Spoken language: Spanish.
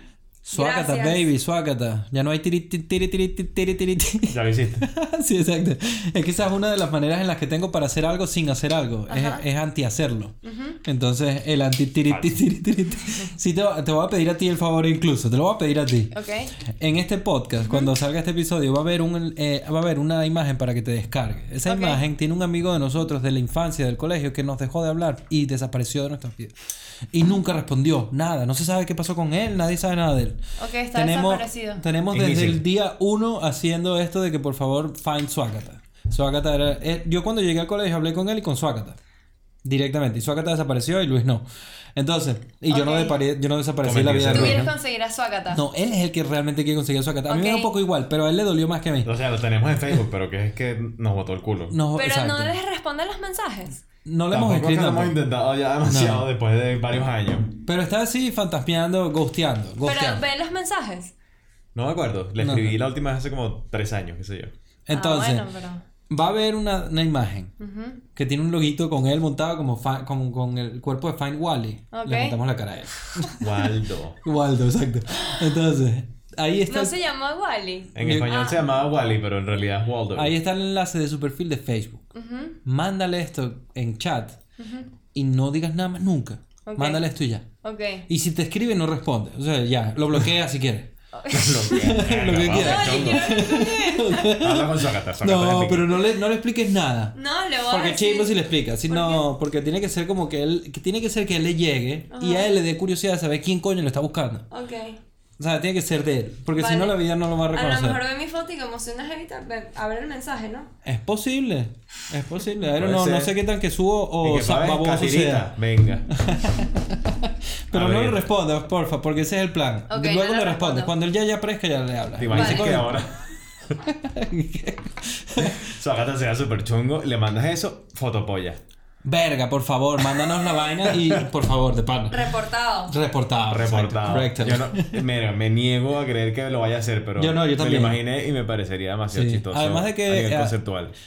Suácata, Gracias. baby, suácata. Ya no hay tiri, tiri, tiri, tiri, tiri, tiri, tiri. Ya lo hiciste. sí, exacto. Es que esa es una de las maneras en las que tengo para hacer algo sin hacer algo. Es, es anti-hacerlo. Entonces, el anti tiri, tiri, tiri, tiri, tiri. Sí, te, va- te voy a pedir a ti el favor incluso. Te lo voy a pedir a ti. Ok. En este podcast, cuando salga este episodio, va a haber un eh, va a haber una imagen para que te descargue. Esa Ok. imagen tiene un amigo de nosotros de la infancia, del colegio, que nos dejó de hablar y desapareció de nuestras vidas. Y nunca respondió nada. No se sabe qué pasó con él, nadie sabe nada de él. Ok, está desaparecido. Tenemos Difícil. desde el día uno haciendo esto de que por favor find Suácata. Suácata era. eh, yo cuando llegué al colegio hablé con él y con Suácata. Directamente. Y Suácata desapareció y Luis no. Entonces, y yo, no Ok. depare- yo no desaparecí en la vida de Tú Luis. quieres ¿no? conseguir a Suácata. No, él es el que realmente quiere conseguir a Suácata. A mí me da un Ok. poco igual, pero a él le dolió más que a mí. O sea, lo tenemos en Facebook, pero que es que nos botó el culo. No, Pero exacto. no les responde los mensajes. No le hemos Tampoco es que escrito. lo hemos pues. intentado ya demasiado después de varios años. Pero está así fantasmeando, ghosteando. Pero ghosteando. ve los mensajes. No me acuerdo. Le No, escribí la última vez hace como tres años, qué sé yo. Entonces, Ah, bueno, pero. va a haber una, una imagen Ujú. que tiene un loguito con él montado como fa- con, con el cuerpo de Fine Wally. Ok. Le montamos la cara a él. Waldo. Waldo, exacto. Entonces, ahí está, No el- se llamó Wally. En Yo- español se llamaba Wally, pero en realidad es Waldo. ahí está el enlace de su perfil de Facebook. Ujú. Mándale esto en chat y no digas nada más nunca. Ok. Mándale esto y ya. Ok. Y si te escribe, no responde. O sea, ya, lo bloquea si quieres. lo que, Lo que vamos, quiera. cachondo. Habla con Sakata, Sakata No, le pica. pero no le, no le expliques nada. No, le voy a Porque decir. Chimbo si le explica. Si no, porque tiene que ser como que él, que tiene que ser que él le llegue y a él le dé curiosidad de saber quién coño lo está buscando. Ok. O sea, tiene que ser de él. Porque si Vale. no, la vida no lo va a A lo reconocer. mejor ve mi foto y como soy una jevita, ve- abre el mensaje, ¿no? Es posible. Es posible. Pero Puede no, no ser. sé qué tan que subo Y o que, sa- ¿sabes? baboso Catirita, sea. Venga. Pero A no le ver. respondas, porfa, porque ese es el plan. Luego Ok, no le le respondes. respondo. Cuando él ya ya aparezca, ya le hablas. ¿Te imaginas Vale. que ahora Sakata sea súper chungo? Le mandas eso, fotopolla. Verga, por favor, mándanos la vaina y por favor, de pana. Reportado. Reportado. Reportado. Correcto. Yo no, mira, me niego a creer que lo vaya a hacer, pero Yo no, yo también. me lo imaginé y me parecería demasiado Sí. chistoso. Además de que- a nivel eh, conceptual.